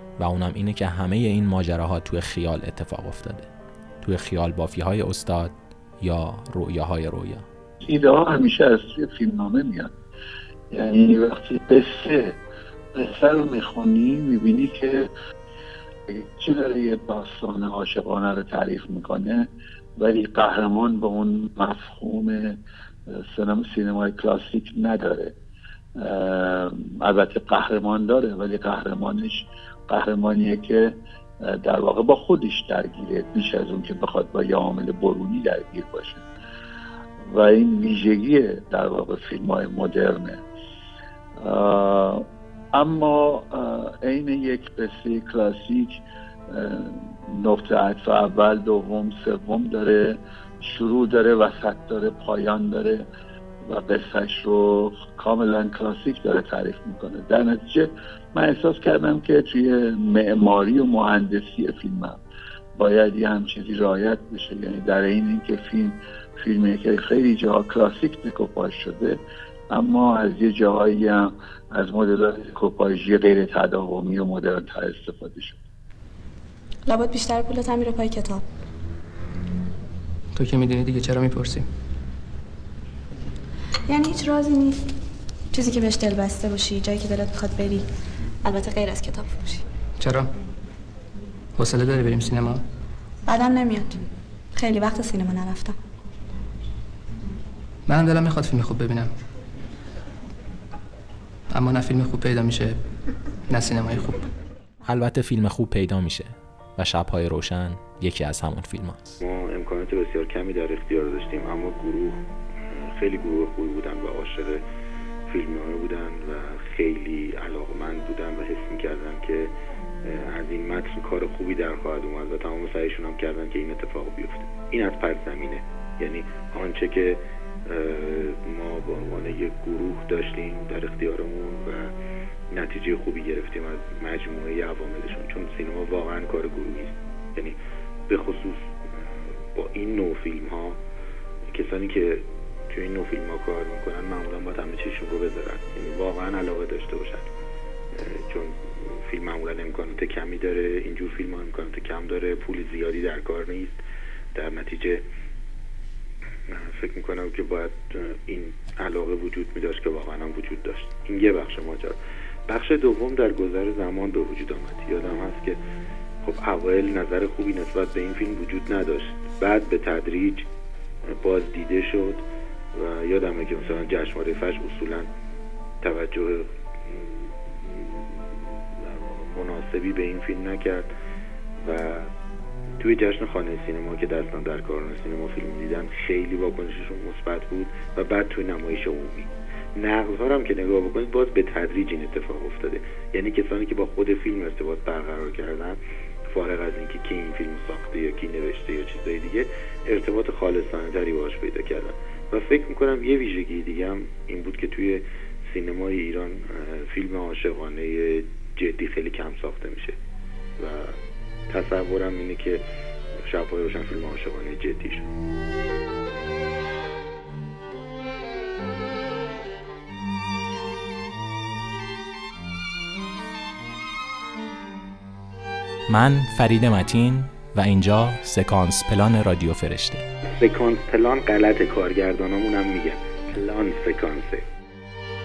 و اونم اینه که همه این ماجراها توی خیال اتفاق افتاده. توی خیال بافی های استاد یا رویاهای رویا ایده ها همیشه از توی فیلمنامه میاد. یعنی وقتی قصه قصه رو می‌خونی می‌بینی که چه داره یه داستان عاشقانه رو تعریف می‌کنه ولی قهرمان به اون مفهوم سینما سینمای کلاسیک نداره. البته قهرمان داره ولی قهرمانش قهرمانیه که در واقع با خودش درگیره. بیش از اون که بخواد با یه عامل برونی درگیر باشه. و این ویژگی در واقع فیلم های مدرنه اما عین یک قصه کلاسیک نقطه عطف اول دوم سوم داره شروع داره وسط داره پایان داره و قصهش رو کاملا کلاسیک داره تعریف می‌کنه. در نتیجه من احساس کردم که توی معماری و مهندسی فیلمم باید یه هم چیزی رایت بشه. یعنی در این اینکه فیلم فیلمی که خیلی جاها کلاسیک دکوپاژ شده اما از یه جاهایی هم از مدلات دکوپاژی غیر تداومی و مدرن تر استفاده شد. لابد بیشتر پولت هم میره پای کتاب. تو که می‌دونی دیگه چرا می‌پرسی؟ یعنی هیچ رازی نیست. چیزی که بهش دل بسته باشی جایی که دلت می‌خواد بری البته غیر از کتاب فروشی. چرا؟ حوصله داری بریم سینما؟ بعدم نمیاد. خیلی وقت سینما نرفتم. منم دلم می‌خواد فیلم خوب ببینم. اما نه فیلم خوب پیدا میشه نه سینمای خوب. البته فیلم خوب پیدا میشه و شبهای روشن یکی از همون فیلم هست. ما امکانات بسیار کمی در اختیار داشتیم اما گروه خیلی گروه خوبی بودن و عاشق فیلمنامه بودن و خیلی علاقمند بودن و حس می‌کردن که از این متن کار خوبی در خواهد اومد و تمام سعیشون هم کردن که این اتفاق بیفته. این از پس زمینه یعنی آنچه که ما به عنوان یک گروه داشتیم در اختیارمون و نتیجه خوبی گرفتیم از مجموعه عواملشون چون سینما واقعا کار گروهی است. یعنی به خصوص با این نوع فیلم ها کسانی که توی این نوع فیلم ها کار می‌کنن معمولا باید همه چیشون رو بذارن. یعنی واقعا علاقه داشته باشن. چون فیلم معمولا امکانات کمی داره اینجور فیلم ها امکانات کم داره پول زیادی در کار نیست. در نتیجه فکر می‌کنم که باید این علاقه وجود می داشت که واقعا هم وجود داشت. این یه بخش ماجرا. بخش دوم در گذر زمان به وجود آمد. یادم هست که خب اوایل نظر خوبی نسبت به این فیلم وجود نداشت. بعد به تدریج باز دیده شد و یادمه که مثلا جشنواره فش اصولا توجه مناسبی به این فیلم نکرد و توی جشن خانه سینما که دستان در کاران سینما فیلم دیدن خیلی واکنششون مثبت بود و بعد توی نمایش عمومی. نقض هم که نگاه بکنید باز به تدریج این اتفاق افتاده. یعنی کسانی که با خود فیلم ارتباط برقرار کردن فارغ از اینکه کی این فیلم ساخته یا کی نوشته یا چیزای دیگه ارتباط خالصانه تری باش پیدا کردن. و فکر می‌کنم یه ویژگی دیگه هم این بود که توی سینمای ایران فیلم عاشقانه جدی خیلی کم ساخته میشه. و تصورم اینه که شبهای روشن فیلم عاشقانه جدی شد. من فرید متین و اینجا سکانس پلان رادیو فرشته. سکانس پلان غلط کارگردانامون هم میگن پلان سکانسه.